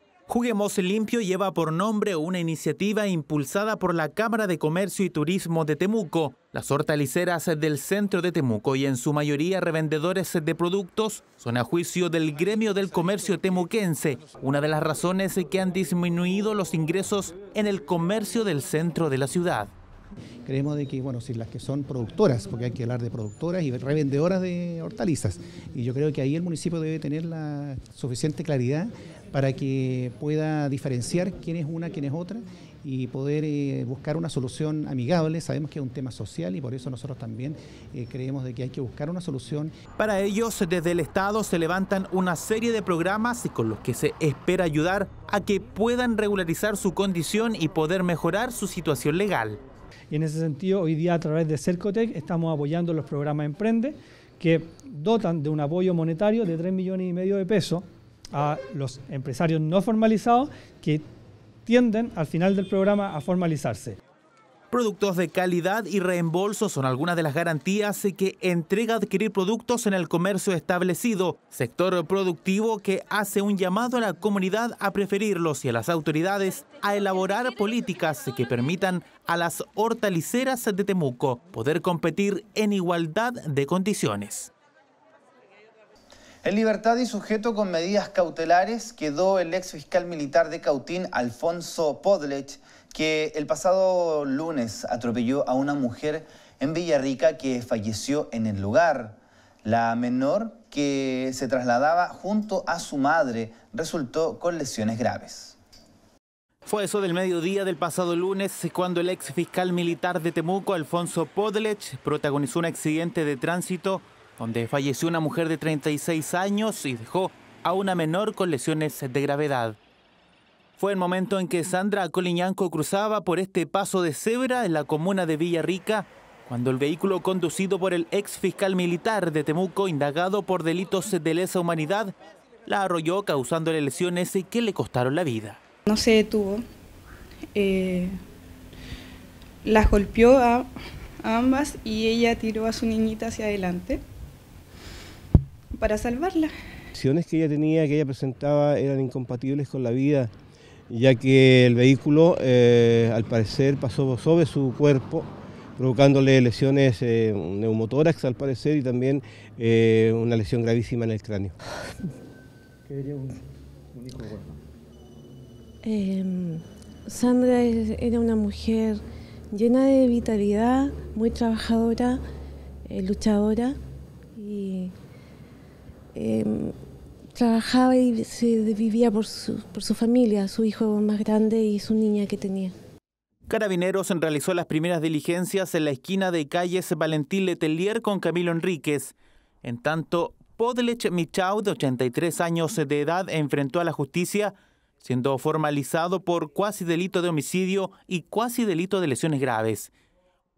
Juguemos Limpio lleva por nombre una iniciativa impulsada por la Cámara de Comercio y Turismo de Temuco. Las hortaliceras del centro de Temuco y en su mayoría revendedores de productos son a juicio del gremio del comercio temuquense, una de las razones que han disminuido los ingresos en el comercio del centro de la ciudad. Creemos de que, bueno, si las que son productoras, porque hay que hablar de productoras y revendedoras de hortalizas, y yo creo que ahí el municipio debe tener la suficiente claridad para que pueda diferenciar quién es una, quién es otra y poder eh, buscar una solución amigable. Sabemos que es un tema social y por eso nosotros también eh, creemos de que hay que buscar una solución. Para ellos, desde el Estado se levantan una serie de programas con los que se espera ayudar a que puedan regularizar su condición y poder mejorar su situación legal. Y en ese sentido, hoy día a través de Cercotec estamos apoyando los programas Emprende que dotan de un apoyo monetario de 3 millones y medio de pesos a los empresarios no formalizados que tienden al final del programa a formalizarse. Productos de calidad y reembolso son algunas de las garantías que entrega adquirir productos en el comercio establecido, sector productivo que hace un llamado a la comunidad a preferirlos y a las autoridades a elaborar políticas que permitan a las hortaliceras de Temuco poder competir en igualdad de condiciones. En libertad y sujeto con medidas cautelares quedó el ex fiscal militar de Cautín, Alfonso Podlech, que el pasado lunes atropelló a una mujer en Villarrica que falleció en el lugar. La menor, que se trasladaba junto a su madre, resultó con lesiones graves. Fue eso del mediodía del pasado lunes cuando el ex fiscal militar de Temuco, Alfonso Podlech, protagonizó un accidente de tránsito donde falleció una mujer de 36 años y dejó a una menor con lesiones de gravedad. Fue el momento en que Sandra Coliñanco cruzaba por este paso de cebra en la comuna de Villarrica, cuando el vehículo conducido por el ex fiscal militar de Temuco, indagado por delitos de lesa humanidad, la arrolló causándole lesiones que le costaron la vida. No se detuvo. Eh, las golpeó a ambas y ella tiró a su niñita hacia adelante para salvarla. Las acciones que ella tenía, que ella presentaba, eran incompatibles con la vida, ya que el vehículo eh, al parecer pasó sobre su cuerpo, provocándole lesiones eh, neumotórax al parecer y también eh, una lesión gravísima en el cráneo. Em, Sandra era una mujer llena de vitalidad, muy trabajadora, luchadora y Em, trabajaba y se vivía por su, por su familia, su hijo más grande y su niña que tenía. Carabineros realizó las primeras diligencias en la esquina de calles Valentín Letelier con Camilo Enríquez. En tanto, Podlech Michau, de 83 años de edad, enfrentó a la justicia siendo formalizado por cuasi delito de homicidio y cuasi delito de lesiones graves.